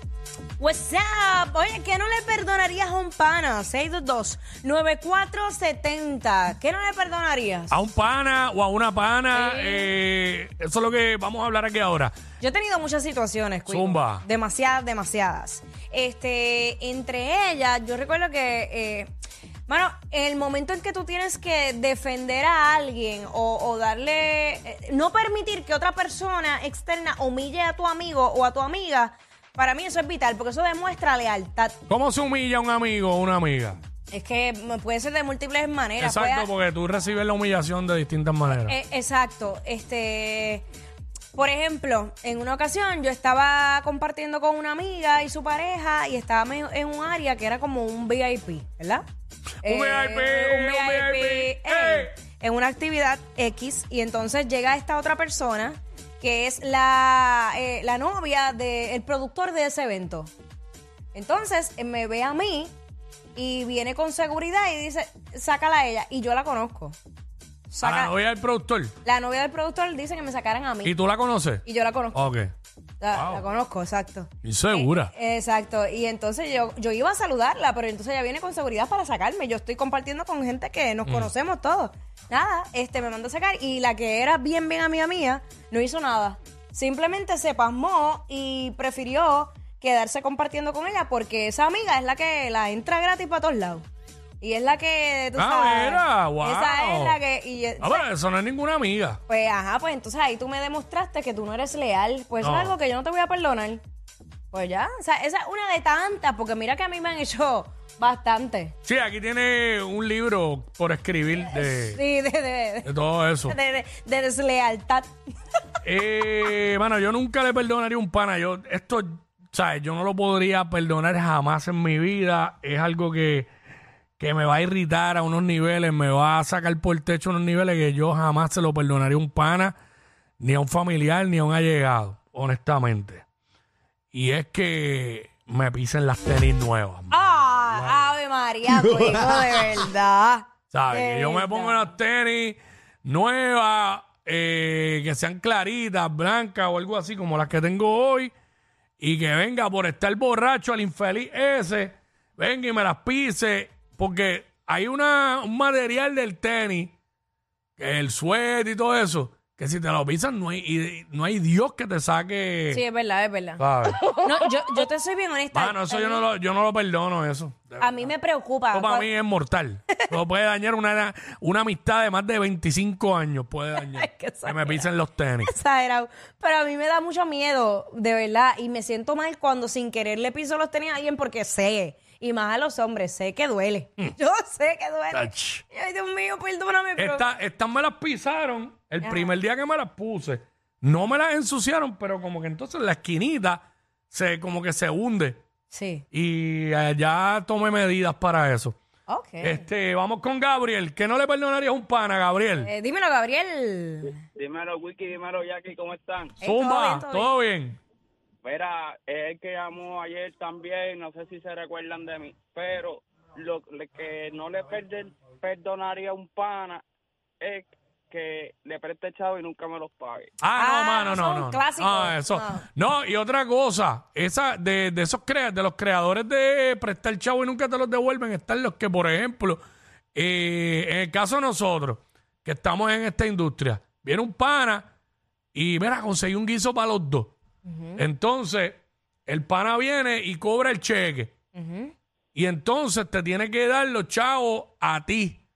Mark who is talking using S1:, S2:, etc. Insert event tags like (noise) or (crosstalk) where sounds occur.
S1: What's up? Oye, ¿qué no le perdonarías a un pana? 622-9470. ¿Qué no le perdonarías?
S2: A un pana o a una pana. eh, eso es lo que vamos a hablar aquí ahora.
S1: Yo he tenido muchas situaciones, Cuico.
S2: Zumba.
S1: Demasiadas, demasiadas. Este, entre ellas, yo recuerdo que, eh, mano, el momento en que tú tienes que defender a alguien o, o darle, eh, no permitir que otra persona externa humille a tu amigo o a tu amiga, para mí eso es vital, porque eso demuestra lealtad.
S2: ¿Cómo se humilla un amigo o una amiga?
S1: Es que mm, puede ser de múltiples maneras. puede-
S2: Exacto, porque tú recibes la humillación de distintas maneras.
S1: pues, Eh, exacto. Este, por ejemplo, en una ocasión yo estaba compartiendo con una amiga y su pareja y estábamos en- en un área que era como un VIP, ¿verdad?
S2: Un VIP, un VIP,
S1: eh,
S2: ey.
S1: En una actividad X y entonces llega esta otra persona que es la, eh, la novia del productor de ese evento. Entonces eh, me ve a mí y viene con seguridad y dice, sácala a ella. Y yo la conozco.
S2: A
S1: Saca-
S2: la novia del Ah, productor.
S1: la novia del productor dice que me sacaran a mí.
S2: ¿Y
S1: Y,
S2: tú la conoces?
S1: yo la conozco.
S2: Ok.
S1: La,
S2: wow.
S1: la conozco, exacto. Eh,
S2: Insegura.
S1: Exacto. Y entonces yo, yo iba a saludarla, pero entonces ella viene con seguridad para sacarme. Yo estoy compartiendo con gente que
S2: Mm.
S1: nos conocemos todos. Nada, este me mandó a sacar. Y la que era bien, bien amiga mía, no hizo nada. Simplemente se pasmó y prefirió quedarse compartiendo con ella porque esa amiga es la que la entra gratis para todos lados. Y es la que, tú
S2: Ah,
S1: sabes.
S2: mira, wow.
S1: Esa es la que. y-
S2: Ah, pero eso no es ninguna amiga.
S1: pues ajá, pues entonces ahí tú me demostraste que tú no eres leal. Pues eso
S2: No.
S1: es algo que yo no te voy a perdonar. Pues ya, o sea, esa es una de tantas, porque mira que a mí me han hecho bastante.
S2: Sí, aquí tiene un libro por escribir de,
S1: Sí, de, de,
S2: de todo eso.
S1: de- de- de deslealtad.
S2: Eh, mano, yo nunca le perdonaría un pana. Yo, esto, ¿sabes? Yo no lo podría perdonar jamás en mi vida. Es algo que, que me va a irritar a unos niveles, me va a sacar por el techo unos niveles que yo jamás se lo perdonaría a un pana, ni a un familiar, ni a un allegado, honestamente. Y es que me pisen las tenis nuevas. man.
S1: ¡Ah! ¡Ave María, Cuico, de
S2: (laughs)
S1: verdad!
S2: ¿Sabes?
S1: de
S2: Que yo me
S1: verdad.
S2: pongo unas tenis nuevas, eh, que sean claritas, blancas o algo así, como las que tengo hoy, y que venga por estar borracho al infeliz ese, venga y me las pise, porque hay una, un material del tenis, que el suéter y todo eso, que si te lo pisan no hay, y- no hay Dios que te saque.
S1: Sí, es verdad, es verdad.
S2: ¿Sabes?
S1: No, yo, yo te soy bien honesta.
S2: Mano, eso yo no lo, yo no lo perdono, eso.
S1: A mí me preocupa.
S2: Eso para mí es mortal. Eso puede dañar una, una amistad de más de 25 años.
S1: (laughs)
S2: Puede dañar.
S1: qué
S2: que me pisen los tenis.
S1: (laughs) exagerado. Pero a mí me da mucho miedo, de verdad. Y me siento mal cuando sin querer le piso los tenis a alguien porque sé. Y más a los hombres, sé que duele.
S2: Mm.
S1: (laughs) Yo sé que duele.
S2: Ach.
S1: Ay, Dios mío, perdóname, pero.
S2: Esta- estas me las pisaron el primer día que me las puse. No me las ensuciaron, pero como que entonces la esquinita se, como que se hunde.
S1: Sí.
S2: Y eh, ya tomé medidas para eso.
S1: Ok.
S2: Este, vamos con Gabriel. Que no le perdonaría a un pana, Gabriel.
S1: Eh, dímelo, Gabriel.
S3: Dímelo, Wiki, dímelo, Jackie, ¿cómo están?
S1: eh, todo bien,
S2: Zumba,
S1: todo
S2: todo bien.
S3: Mira, es el que llamó ayer también, no sé si se recuerdan de mí, pero lo le- que no le perden- perdonaría a un pana es que le preste chavo y nunca me los pague.
S1: Ah,
S2: Ah, no, mano,
S1: eso
S2: no,
S1: es un
S2: no. no.
S1: clásico.
S2: Ah, eso.
S1: Ah.
S2: No, y otra cosa, esa de, de esos crea- de los creadores de prestar chavo y nunca te los devuelven, están los que, por ejemplo, eh, en el caso de nosotros, que estamos en esta industria, viene un pana y mira, conseguí un guiso para los dos. Entonces, el pana viene y cobra el cheque. Y entonces te tiene que dar los chavos a ti,